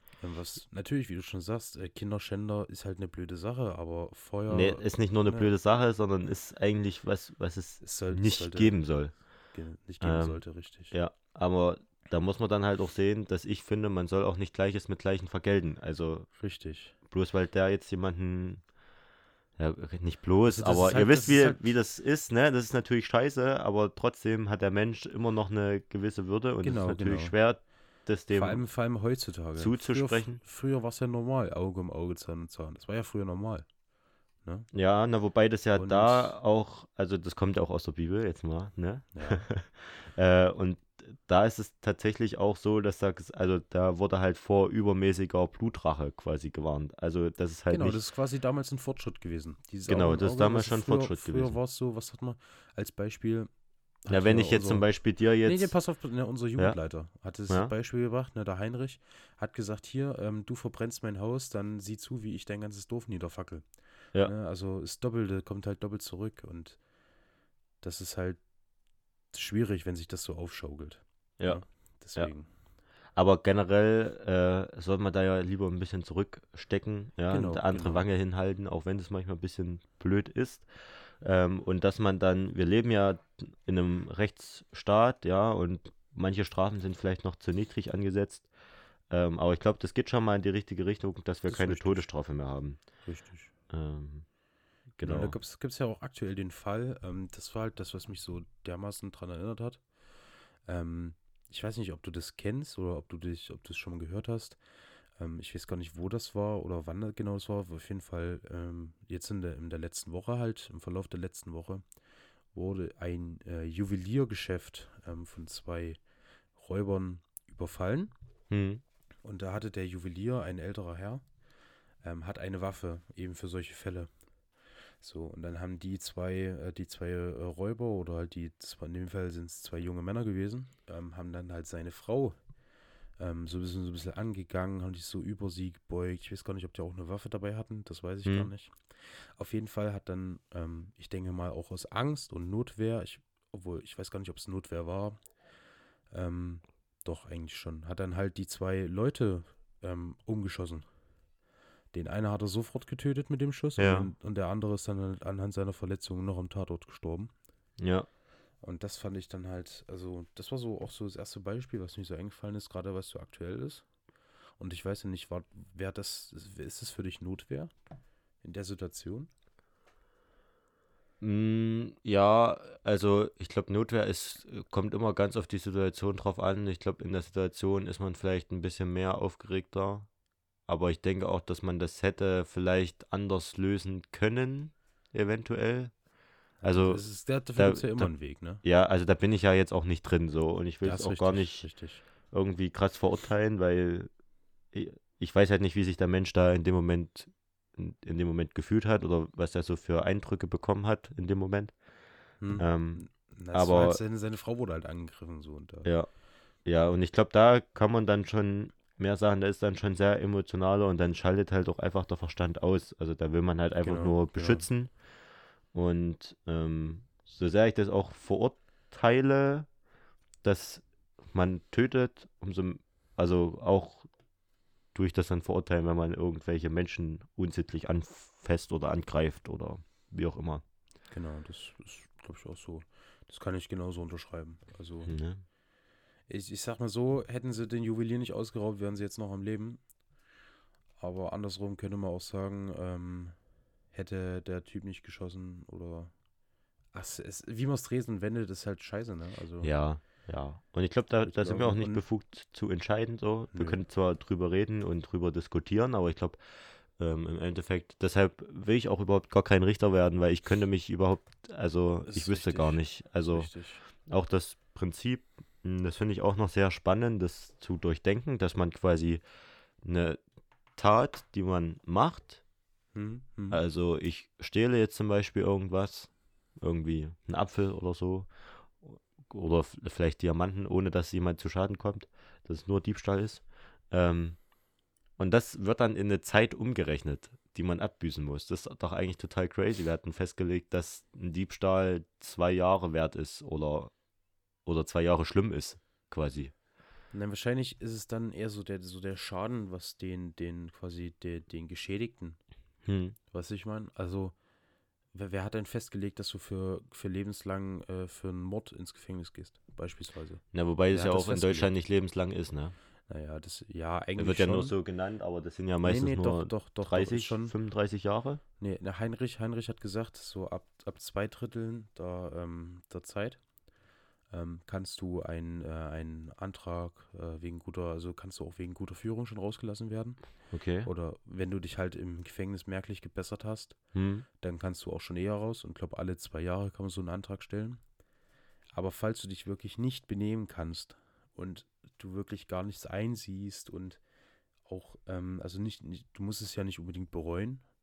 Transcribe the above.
Ähm, Was natürlich, wie du schon sagst, äh, Kinderschänder ist halt eine blöde Sache, aber Feuer Nee, äh, ist nicht nur eine ne. blöde Sache, sondern ist eigentlich was, was es es soll, es nicht halt, sollte- geben soll. ge- nicht geben Ähm, sollte, richtig. Ja, aber da muss man dann halt auch sehen, dass ich finde, man soll auch nicht Gleiches mit Gleichen vergelten. Also Richtig. bloß weil der jetzt jemanden, ja, nicht bloß, Also das aber ihr ist halt- wisst, das ist wie, halt- wie das ist, ne? Das ist natürlich scheiße, aber trotzdem hat der Mensch immer noch eine gewisse Würde und es Genau, ist natürlich genau. schwer, das dem, vor, allem, vor allem heutzutage. zuzusprechen. Früher, früher war es ja normal, Auge um Auge, Zahn um Zahn. Das war ja früher normal. ja, na wobei das ja Und- da auch, also das kommt ja auch aus der Bibel jetzt mal, ne? Ja, Äh, und da ist es tatsächlich auch so, dass da, ges- also da wurde halt vor übermäßiger Blutrache quasi gewarnt. Also das ist halt genau, nicht, das ist quasi damals ein Fortschritt gewesen. Dieses Genau, Auge um das ist Auge, damals was schon ein früher, Fortschritt Früher gewesen. war es so, was hat man als Beispiel. na hat wenn ja ich jetzt zum unser- Beispiel dir Nee, nee, jetzt, pass auf, ne, unser Jugendleiter hat das Ja. Beispiel gebracht, ne, der Heinrich hat gesagt, hier, ähm, du verbrennst mein Haus, dann sieh zu, wie ich dein ganzes Dorf niederfackel. Ja. Ne, also das Doppelte kommt halt doppelt zurück und das ist halt schwierig, wenn sich das so aufschaukelt. Ja. ne? Deswegen. aber generell äh, soll man da ja lieber ein bisschen zurückstecken, ja, Genau, und die andere genau. Wange hinhalten, auch wenn es manchmal ein bisschen blöd ist. Ähm, und dass man dann, wir leben ja in einem Rechtsstaat, ja, und manche Strafen sind vielleicht noch zu niedrig angesetzt. Ähm, aber ich glaube, das geht schon mal in die richtige Richtung, dass wir Das ist keine richtig. Todesstrafe mehr haben. Richtig. Ähm, Genau. genau. Da gibt es ja auch aktuell den Fall, ähm, das war halt das, was mich so dermaßen dran erinnert hat. Ähm, ich weiß nicht, ob du das kennst oder ob du dich, ob du es schon mal gehört hast. Ähm, ich weiß gar nicht, wo das war oder wann das genau das war. aber Auf jeden Fall ähm, jetzt in der, in der letzten Woche halt, im Verlauf der letzten Woche, wurde ein äh, Juweliergeschäft ähm, von zwei Räubern überfallen. Hm, Und da hatte der Juwelier, ein älterer Herr, ähm, hat eine Waffe eben für solche Fälle. So, und dann haben die zwei, äh, die zwei äh, Räuber oder halt die, zwei, in dem Fall sind es zwei junge Männer gewesen, ähm, haben dann halt seine Frau ähm, so, ein bisschen, so ein bisschen angegangen, haben sich so über sie gebeugt. Ich weiß gar nicht, ob die auch eine Waffe dabei hatten, das weiß ich Hm. gar nicht. Auf jeden Fall hat dann, ähm, ich denke mal, auch aus Angst und Notwehr, ich, obwohl ich weiß gar nicht, ob es Notwehr war, ähm, doch, eigentlich schon. Hat dann halt die zwei Leute ähm, umgeschossen. Den einen hat er sofort getötet mit dem Schuss Ja. und, und der andere ist dann halt anhand seiner Verletzungen noch am Tatort gestorben. ja, Und das fand ich dann halt, also das war so auch so das erste Beispiel, was mir so eingefallen ist, gerade was so aktuell ist. Und ich weiß ja nicht, war, wer das, ist es für dich Notwehr in der Situation? Mm, ja, also ich glaube, Notwehr ist, äh, kommt immer ganz auf die Situation drauf an. Ich glaube, in der Situation ist man vielleicht ein bisschen mehr aufgeregter. Aber ich denke auch, dass man das hätte vielleicht anders lösen können, eventuell. Also, Das ist, der, dafür da- gibt's ja immer da- einen Weg, ne? ja, also da bin ich ja jetzt auch nicht drin so und ich will Ja, es ist auch gar richtig, nicht Richtig. irgendwie krass verurteilen, weil ich weiß halt nicht, wie sich der Mensch da in dem Moment in, in dem Moment gefühlt hat oder was er so für Eindrücke bekommen hat in dem Moment. Hm. Ähm, Na, das war aber- halt seine, seine Frau wurde halt angegriffen so und da. ja. Ja, und ich glaube, da kann man dann schon mehr sagen, da ist dann schon sehr emotionaler und dann schaltet halt auch einfach der Verstand aus. Also da will man halt einfach Genau, nur genau. beschützen. Und ähm, so sehr ich das auch verurteile, dass man tötet, umso, also auch durch das dann verurteilen, wenn man irgendwelche Menschen unsittlich anfasst oder angreift oder wie auch immer. Genau, das ist, glaube ich, auch so. Das kann ich genauso unterschreiben. Also, Ne? ich, ich sag mal so, hätten sie den Juwelier nicht ausgeraubt, wären sie jetzt noch am Leben. Aber andersrum könnte man auch sagen, ähm, hätte der Typ nicht geschossen oder. Ach, es, es- wie man es dreht und wendet, ist halt scheiße, ne? Also, Ja, ja. Und ich glaube, da, Ich da sind wir glaube, auch nicht und- befugt zu entscheiden. So. Wir Nö. können zwar drüber reden und drüber diskutieren, aber ich glaube, ähm, im Endeffekt, deshalb will ich auch überhaupt gar kein Richter werden, weil ich könnte mich überhaupt, also Das ich ist wüsste gar richtig. nicht. Also richtig. auch das Prinzip, mh, das finde ich auch noch sehr spannend, das zu durchdenken, dass man quasi eine Tat, die man macht, Hm, hm. also ich stehle jetzt zum Beispiel irgendwas, irgendwie einen Apfel oder so, oder f- vielleicht Diamanten, ohne dass jemand zu Schaden kommt, dass es nur Diebstahl ist. Ähm, und das wird dann in eine Zeit umgerechnet, die man abbüßen muss. Das ist doch eigentlich total crazy. Wir hatten festgelegt, dass ein Diebstahl zwei Jahre wert ist oder, oder zwei Jahre schlimm ist, quasi. Nein, wahrscheinlich ist es dann eher so der, so der Schaden, was den, den quasi, den, den Geschädigten Hm. Weißt du, ich meine? Also, wer, wer hat denn festgelegt, dass du für, für lebenslang äh, für einen Mord ins Gefängnis gehst, beispielsweise? Na, wobei es Wer ja hat das auch in Deutschland nicht lebenslang ist, ne? Naja, das, ja, Er eigentlich wird ja schon. nur so genannt, aber das sind ja meistens nee, nee, nur doch, doch, doch, doch, 30, ist schon. 35 Jahre? Nee, na, Heinrich, Heinrich hat gesagt, so ab, ab zwei Dritteln der, ähm, der Zeit ähm, kannst du einen, äh, einen Antrag äh, wegen guter, also kannst du auch wegen guter Führung schon rausgelassen werden. Okay. Oder wenn du dich halt im Gefängnis merklich gebessert hast, Hm. dann kannst du auch schon eher raus und glaube alle zwei Jahre kann man so einen Antrag stellen. Aber falls du dich wirklich nicht benehmen kannst und du wirklich gar nichts einsiehst und auch, ähm, also nicht, nicht, du musst es ja nicht unbedingt bereuen,